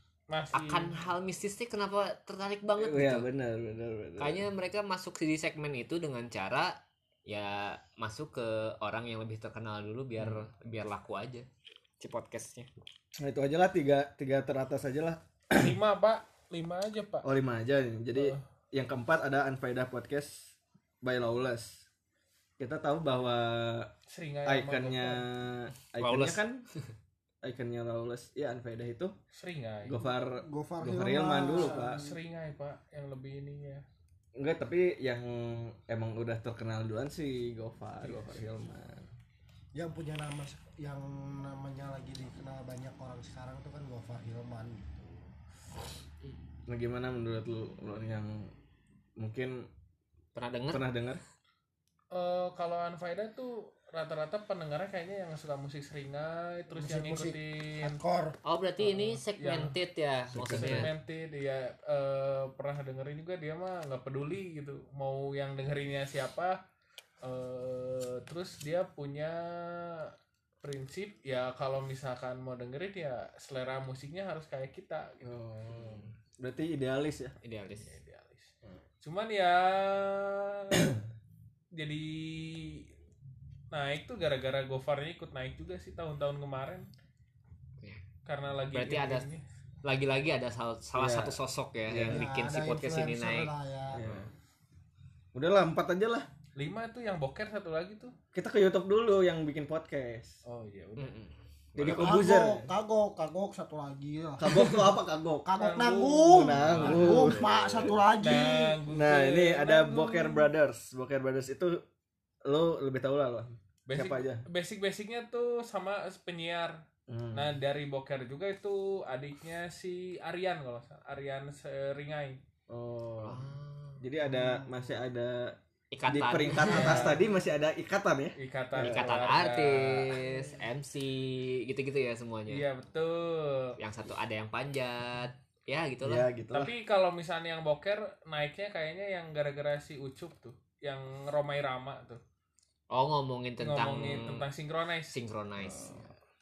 Masih. akan hal mistis tuh kenapa tertarik banget Hmm. Iya gitu. benar benar benar. Kayaknya mereka masuk di segmen itu dengan cara ya masuk ke orang yang lebih terkenal dulu biar Hmm. biar laku aja si podcastnya. Nah, itu aja lah tiga tiga teratas aja lah. lima, Pak. Lima aja, Pak. Oh lima aja. nih. Jadi Oh. yang keempat ada Unfaedah Podcast by Lawless. Kita tahu bahwa Seringai sama ikonnya Gofar. ikonnya Eh, Lawless. kan ikonnya Lawless ya Unfaedah itu Seringai. Gofar Gofar Gofar Hilman. Hilman dulu Sama pak. Seringai, Pak. Yang lebih ininya. Enggak tapi yang emang udah terkenal duluan sih Gofar Gofar Hilman. yang punya nama yang namanya lagi dikenal banyak orang sekarang tuh kan Gofar Hilman gitu. Nah gimana menurut lu Lon, yang mungkin Pernah denger? pernah dengar? Eh kalau Anfaida tuh rata-rata pendengarnya kayaknya yang suka musik seringai, terus yang Musik-musik ngikutin hardcore Oh berarti ini Iya. segmented ya maksudnya. segmented dia eh, pernah dengerin juga dia mah nggak peduli gitu mau yang dengerinnya siapa eh terus dia punya prinsip ya kalau misalkan mau dengerin ya selera musiknya harus kayak kita gitu. Oh. Berarti idealis ya. idealis Ya, idealis. Cuman ya jadi naik tuh gara-gara Gofarnya ikut naik juga sih tahun-tahun kemarin. Iya. Karena lagi Berarti ada- ini- lagi-lagi ada sal- salah Iya. satu sosok ya Iya. yang bikin si Nah, ada podcast ini influencer naik lah ya. Iya. Ya. Udahlah empat aja lah. lima tuh yang boker satu lagi tuh. Kita ke YouTube dulu yang bikin podcast. Oh iya udah. Mm-mm. Jadi Boleh. Kobuzer. kagok kagok kagok satu lagi lah Kagok tuh apa kagok? kagok nanggung Nanggung. Nanggung. nanggung pak satu lagi Nah, gue- Nah ini ada nah, gue- Boker Brothers. Boker Brothers itu lo lebih tahu lah lo. Basic, Siapa aja? Basic-basicnya tuh sama penyiar. Hmm. Nah dari Boker juga itu adiknya si Aryan kalau nggak salah. Arian Seringai. Oh. Hmm. Ah, Jadi ada masih ada di ikatan peringkat atas Iya. tadi masih ada ikatan ya. Ikatan, ikatan Keluarga. artis MC gitu-gitu ya semuanya Iya betul. yang satu ada yang panjat ya gitulah Ya gitu lah. Tapi kalau misalnya yang boker naiknya kayaknya yang gara-gara si Ucup tuh, yang Romai Rama tuh. oh ngomongin tentang ngomongin tentang synchronize. synchronize